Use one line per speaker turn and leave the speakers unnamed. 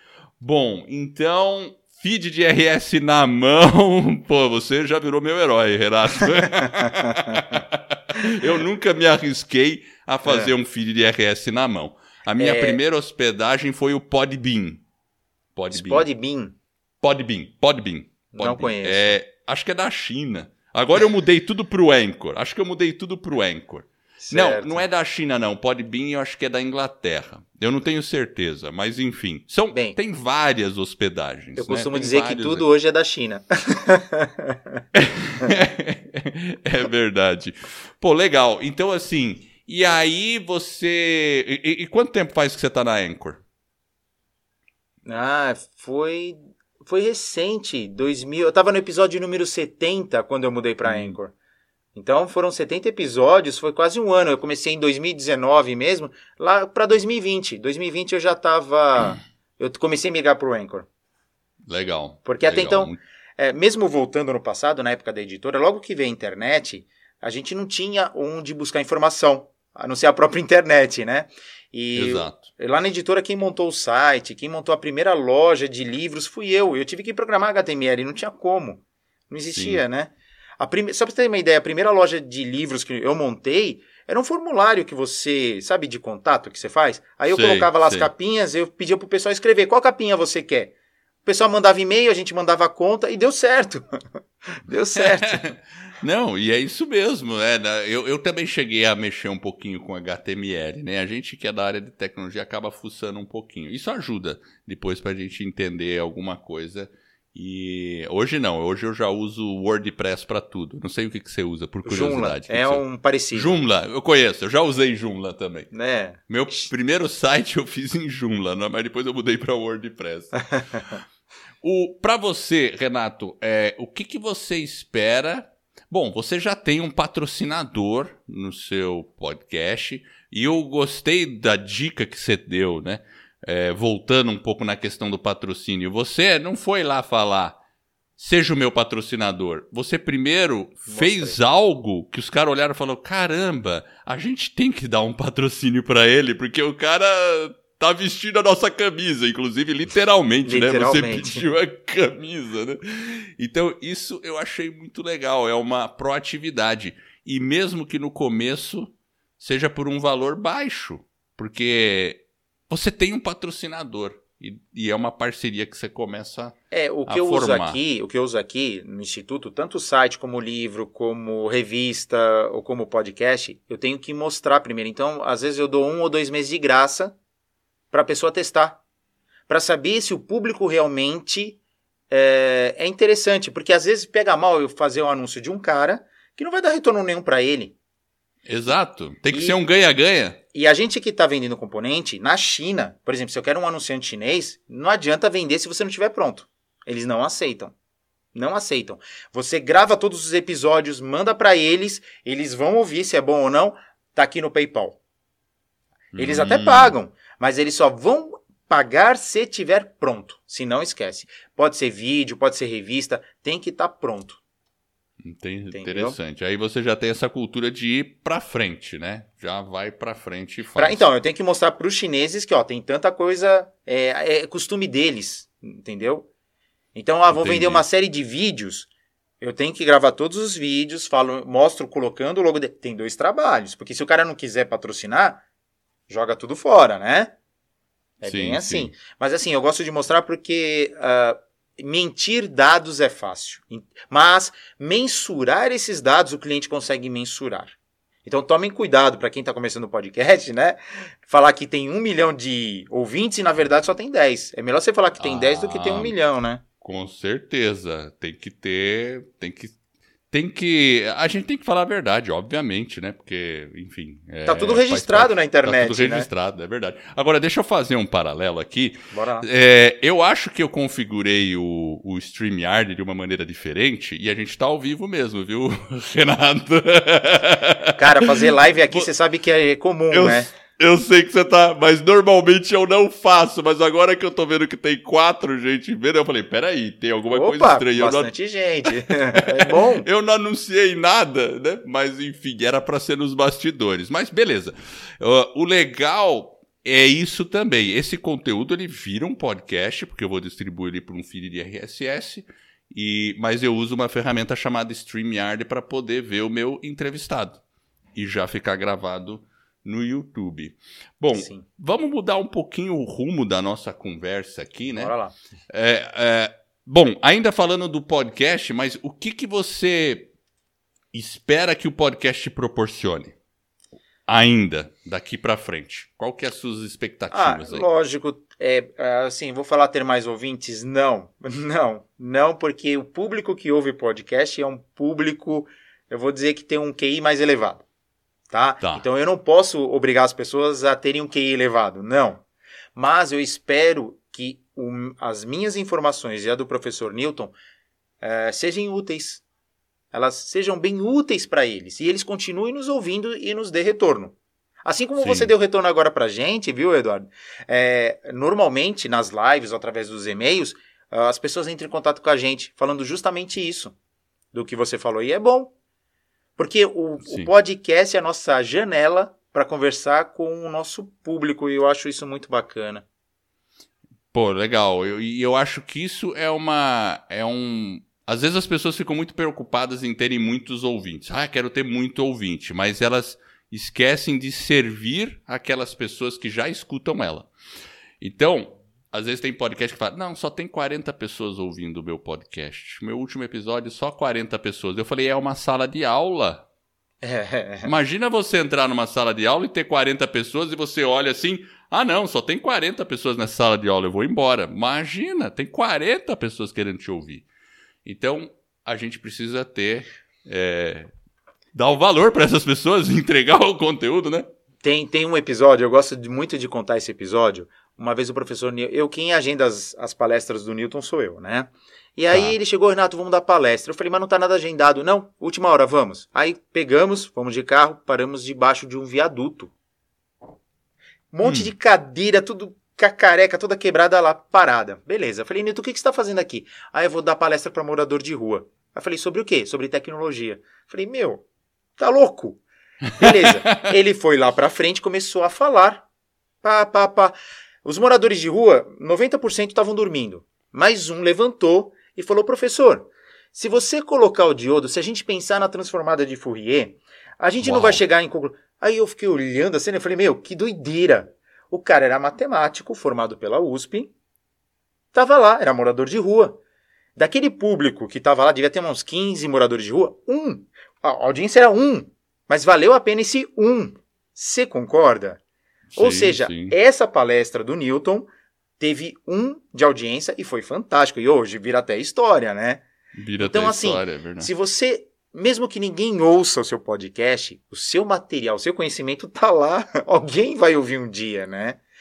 Bom, então, feed de RS na mão, pô, você já virou meu herói, Renato. Eu nunca me arrisquei a fazer é. um feed de RS na mão. A minha é. primeira hospedagem foi o Podbean.
Podbean. Podbean.
Podbean. Podbean.
Não conheço.
É, acho que é da China. Agora eu mudei tudo pro Anchor. Acho que eu mudei tudo pro Anchor. Certo. Não, não é da China, não. Podbean eu acho que é da Inglaterra. Eu não tenho certeza, mas enfim. São, Bem, tem várias hospedagens.
Eu
né?
costumo
tem
dizer que tudo hoje é da China.
é verdade. Pô, legal. Então, assim, e aí você. E, e, quanto tempo faz que você tá na Anchor?
Ah, foi foi recente, 2000. Eu tava no episódio número 70 quando eu mudei para hum. Anchor. Então foram 70 episódios, foi quase um ano. Eu comecei em 2019 mesmo, lá para 2020. 2020 eu já tava. Eu comecei a migrar pro Anchor.
Legal.
Porque
legal.
até então, é, mesmo voltando no passado, na época da editora, logo que veio a internet, a gente não tinha onde buscar informação, a não ser a própria internet, né? E Exato. Lá na editora, quem montou o site, quem montou a primeira loja de livros fui eu. Eu tive que programar HTML, não tinha como. Não existia, Sim. né? A prime... Só pra você ter uma ideia, a primeira loja de livros que eu montei era um formulário que você, sabe, de contato que você faz? Aí eu sei, colocava lá sei. as capinhas, eu pedia pro pessoal escrever qual capinha você quer. O pessoal mandava e-mail, a gente mandava a conta e deu certo. deu certo.
Não, e é isso mesmo. É, né? eu, eu também cheguei a mexer um pouquinho com HTML, né? A gente que é da área de tecnologia acaba fuçando um pouquinho. Isso ajuda depois para a gente entender alguma coisa. E hoje não, hoje eu já uso WordPress para tudo. Não sei o que, que você usa, por curiosidade.
Joomla, é um parecido.
Joomla, eu conheço, eu já usei Joomla também. É. Meu primeiro site eu fiz em Joomla, né? mas depois eu mudei para WordPress. o para você, Renato, é, o que, que você espera Bom, você já tem um patrocinador no seu podcast e eu gostei da dica que você deu, né? É, voltando um pouco na questão do patrocínio. Você não foi lá falar, seja o meu patrocinador. Você primeiro Mostrei. fez algo que os caras olharam e falaram: caramba, a gente tem que dar um patrocínio para ele, porque o cara tá vestindo a nossa camisa, inclusive literalmente, literalmente, né? Você pediu a camisa, né? Então, isso eu achei muito legal, é uma proatividade. E mesmo que no começo seja por um valor baixo, porque você tem um patrocinador. E, e é uma parceria que você começa
é o que eu formar. uso aqui o que eu uso aqui no instituto tanto o site como o livro como revista ou como podcast eu tenho que mostrar primeiro então às vezes eu dou um ou dois meses de graça para a pessoa testar, para saber se o público realmente é, é, interessante, porque às vezes pega mal eu fazer um anúncio de um cara que não vai dar retorno nenhum para ele.
Exato, tem que e, ser um ganha-ganha.
E a gente que está vendendo componente na China, por exemplo, se eu quero um anunciante chinês, não adianta vender se você não estiver pronto. Eles não aceitam. Não aceitam. Você grava todos os episódios, manda para eles, eles vão ouvir se é bom ou não, tá aqui no PayPal. Eles hum. até pagam, mas eles só vão pagar se tiver pronto. Se não, esquece. Pode ser vídeo, pode ser revista, tem que estar tá pronto.
Entendi, interessante. Aí você já tem essa cultura de ir para frente, né? Já vai para frente e faz. Pra,
então, eu tenho que mostrar para os chineses que ó, tem tanta coisa, é, é costume deles, entendeu? Então, ah, vou Entendi. vender uma série de vídeos. Eu tenho que gravar todos os vídeos, falo, mostro colocando o logo. De... Tem dois trabalhos, porque se o cara não quiser patrocinar, joga tudo fora, né? É sim, bem assim. Sim. Mas assim, eu gosto de mostrar porque uh, mentir dados é fácil. Mas mensurar esses dados o cliente consegue mensurar. Então tomem cuidado para quem está começando o podcast, né? Falar que tem um milhão de ouvintes e na verdade só tem 10. É melhor você falar que tem ah, 10 do que tem um milhão, né?
Com certeza. Tem que ter. Tem que tem que. A gente tem que falar a verdade, obviamente, né? Porque, enfim.
É, tá tudo registrado na internet.
Tá tudo né? registrado, né? é verdade. Agora, deixa eu fazer um paralelo aqui. Bora lá. É, eu acho que eu configurei o, o StreamYard de uma maneira diferente e a gente tá ao vivo mesmo, viu, Renato?
Cara, fazer live aqui, você sabe que é comum, eu, né?
Eu sei que você tá. Mas normalmente eu não faço. Mas agora que eu tô vendo que tem quatro gente vendo, eu falei: peraí, tem alguma Opa, coisa estranha.
Bastante não... gente. é bom.
eu não anunciei nada, né? Mas enfim, era para ser nos bastidores. Mas beleza. Uh, o legal é isso também. Esse conteúdo ele vira um podcast, porque eu vou distribuir ele para um feed de RSS. E, mas eu uso uma ferramenta chamada StreamYard para poder ver o meu entrevistado. E já ficar gravado no YouTube. Bom, Sim. vamos mudar um pouquinho o rumo da nossa conversa aqui, né?
Bora lá.
É, é, bom, ainda falando do podcast, mas o que, que você espera que o podcast te proporcione? Ainda, daqui para frente. Qual que é as suas expectativas
ah, aí? Lógico, é, assim, vou falar ter mais ouvintes? Não, não, não, porque o público que ouve podcast é um público, eu vou dizer que tem um QI mais elevado tá? tá? Então eu não posso obrigar as pessoas a terem um QI elevado, não. Mas eu espero que o, as minhas informações e a do professor Newton é, sejam úteis. Elas sejam bem úteis para eles. E eles continuem nos ouvindo e nos dê retorno. Assim como Sim. você deu retorno agora para gente, viu, Eduardo? É, normalmente, nas lives ou através dos e-mails, as pessoas entram em contato com a gente falando justamente isso do que você falou. E é bom, porque o, o podcast é a nossa janela para conversar com o nosso público e eu acho isso muito bacana.
Pô, legal. E eu, eu, acho que isso é uma. É um. às vezes as pessoas ficam muito preocupadas em terem muitos ouvintes. Ah, quero ter muito ouvinte, mas elas esquecem de servir aquelas pessoas que já escutam ela. Então, às vezes tem podcast que fala, não, só tem 40 pessoas ouvindo o meu podcast. Meu último episódio, só 40 pessoas. Eu falei, é uma sala de aula. É. Imagina você entrar numa sala de aula e ter 40 pessoas e você olha assim, ah não, só tem 40 pessoas nessa sala de aula, eu vou embora. Imagina, tem 40 pessoas querendo te ouvir. Então, a gente precisa ter. É, dar o valor para essas pessoas, entregar o conteúdo, né?
Tem, tem um episódio, eu gosto de, muito de contar esse episódio. Uma vez o professor. Eu, quem agenda as, as palestras do Newton sou eu, né? E aí tá. ele chegou, Renato, vamos dar palestra. Eu falei, mas não tá nada agendado. Não, última hora, vamos. Aí pegamos, fomos de carro, paramos debaixo de um viaduto. Um monte hum. de cadeira, tudo cacareca, toda quebrada lá, parada. Beleza. Eu falei, Nilton, o que, que você está fazendo aqui? Aí eu vou dar palestra para morador de rua. Eu falei, sobre o quê? Sobre tecnologia. Eu falei, meu, tá louco? Beleza. Ele foi lá pra frente começou a falar. Pá, pá, pá. Os moradores de rua, 90% estavam dormindo. Mais um levantou e falou, professor, se você colocar o diodo, se a gente pensar na transformada de Fourier, a gente Uau. não vai chegar em conclusão. Aí eu fiquei olhando a cena e falei, meu, que doideira. O cara era matemático, formado pela USP, estava lá, era morador de rua. Daquele público que estava lá, devia ter uns 15 moradores de rua, um. A audiência era um. Mas valeu a pena esse um. Você concorda? Sim, Ou seja, sim. essa palestra do Newton teve um de audiência e foi fantástico. E hoje vira até história, né?
Vira então, até assim, história, é verdade.
se você mesmo que ninguém ouça o seu podcast, o seu material, o seu conhecimento tá lá. Alguém vai ouvir um dia, né?